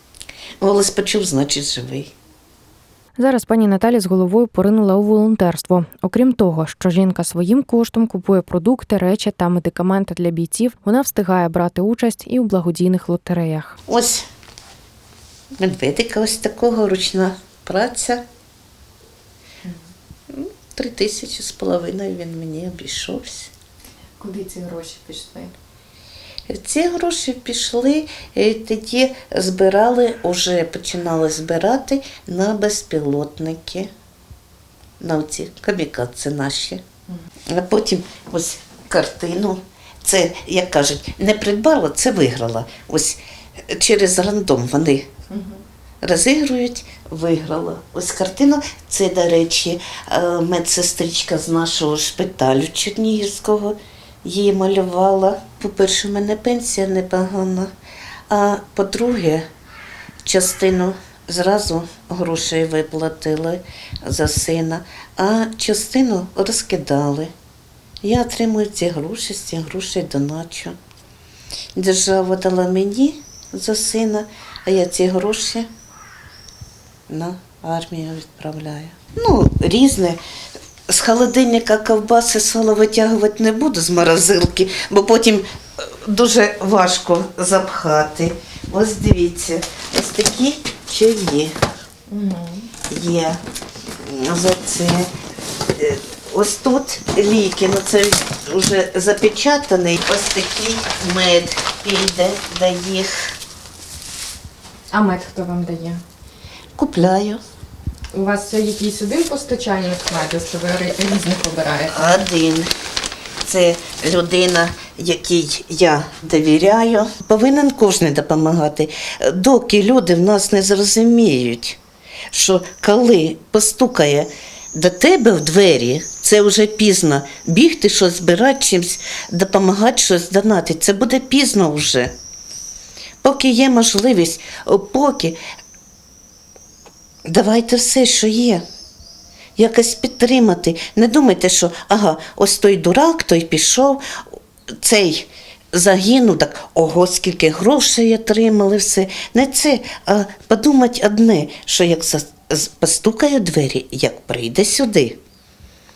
Голос почув, значить живий. Зараз пані Наталі з головою поринула у волонтерство. Окрім того, що жінка своїм коштом купує продукти, речі та медикаменти для бійців, вона встигає брати участь і у благодійних лотереях. Ось медведика ось такого ручна праця. Ну, Три тисячі з половиною він мені обійшовся. Куди ці гроші пішли? Ці гроші пішли, е, тоді збирали, вже починали збирати на безпілотники, на ці камікадзе наші. А потім ось картину. Це, як кажуть, не придбала, це виграла. Ось через рандом вони розігрують, виграла. Ось картина. Це, до речі, е, медсестричка з нашого шпиталю Чернігівського її малювала. По-перше, в мене пенсія непогана. А по-друге, частину зразу грошей виплатили за сина, а частину розкидали. Я отримую ці гроші, з цих грошей доначу. Держава дала мені за сина, а я ці гроші на армію відправляю. Ну, різне. З холодильника ковбаси сало витягувати не буду з морозилки, бо потім е, дуже важко запхати. Ось дивіться, ось такі чаї є за це. Е, Ось тут ліки, ну це вже запечатаний. Ось такий мед піде до їх. А мед хто вам дає? Купляю. У вас якийсь один постачальник меду, що ви різних обираєте? Один. Це людина, якій я довіряю. Повинен кожен допомагати. Доки люди в нас не зрозуміють, що коли постукає до тебе в двері, це вже пізно. Бігти щось збирати чимось, допомагати щось донати. Це буде пізно вже. Поки є можливість, поки давайте все, що є якось підтримати. Не думайте, що ага, ось той дурак, той пішов, цей загинув, так ого, скільки грошей отримали, все. Не це, а подумати одне, що як постукає двері, як прийде сюди,